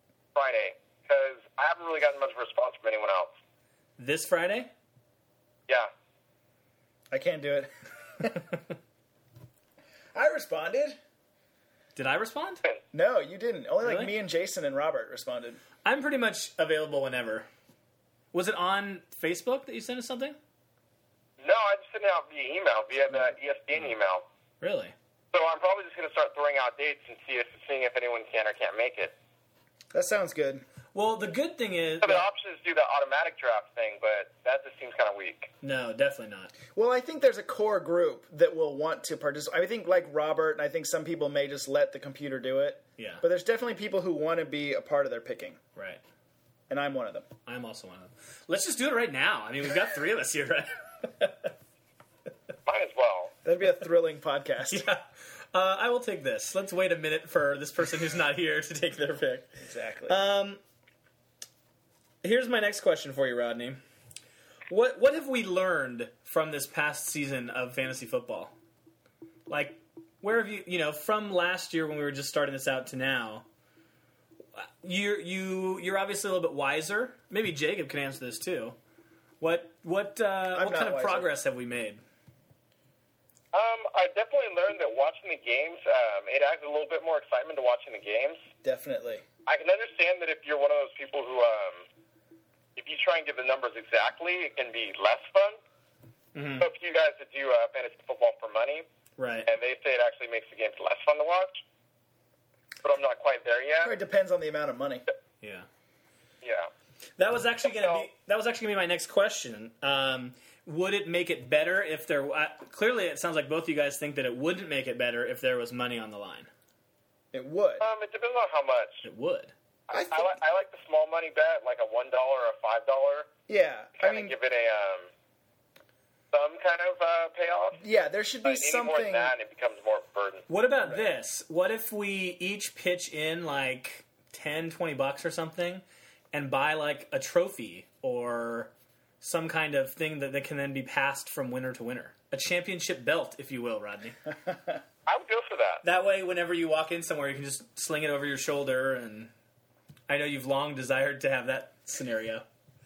Friday because I haven't really gotten much response from anyone else. This Friday? Yeah. I can't do it. I responded. Did I respond? No, you didn't. Only like Really? me and Jason and Robert responded. I'm pretty much available whenever. Was it on Facebook that you sent us something? No, I just sent it out via email, via the E ESPN email. Really? So I'm probably just going to start throwing out dates and see if seeing if anyone can or can't make it. That sounds good. Well, the good thing is. So the option is to do the automatic draft thing, but that just seems kind of weak. No, definitely not. Well, I think there's a core group that will want to participate. I think like Robert, and I think some people may just let the computer do it. Yeah. But there's definitely people who want to be a part of their picking, Right. and I'm one of them. I'm also one of them. Let's just do it right now. I mean, we've got three of us here, right? Might as well. That'd be a thrilling podcast. uh, I will take this. Let's wait a minute for this person who's not here to take their pick. Exactly. Um, here's my next question for you, Rodney. What what have we learned from this past season of fantasy football? Like, where have you you know from last year when we were just starting this out to now? You you you're obviously a little bit wiser. Maybe Jacob can answer this too. What what uh, what not kind of wiser. progress have we made? Um, I definitely learned that watching the games, um, it adds a little bit more excitement to watching the games. definitely. I can understand that if you're one of those people who, um, if you try and give the numbers exactly, it can be less fun. So if you guys that do uh, fantasy football for money, Right. and they say it actually makes the games less fun to watch, but I'm not quite there yet. Probably depends on the amount of money. Yeah. Yeah. That was actually going to So- be that was actually going to be my next question. Um, would it make it better if there? Uh, clearly, it sounds like both of you guys think that it wouldn't make it better if there was money on the line. It would. Um, it depends on how much. It would. I I, think, li- I like the small money bet, like a one dollar or a five dollar. yeah. I Kind of mean, give it a um, some kind of uh, payoff. yeah. There should be But any more something. than that, it becomes more of a burden. What about this? What if we each pitch in like 10, 20 bucks or something, and buy like a trophy or some kind of thing that, that can then be passed from winner to winner, a championship belt, if you will, Rodney. I would go for that. That way, whenever you walk in somewhere, you can just sling it over your shoulder. And I know you've long desired to have that scenario.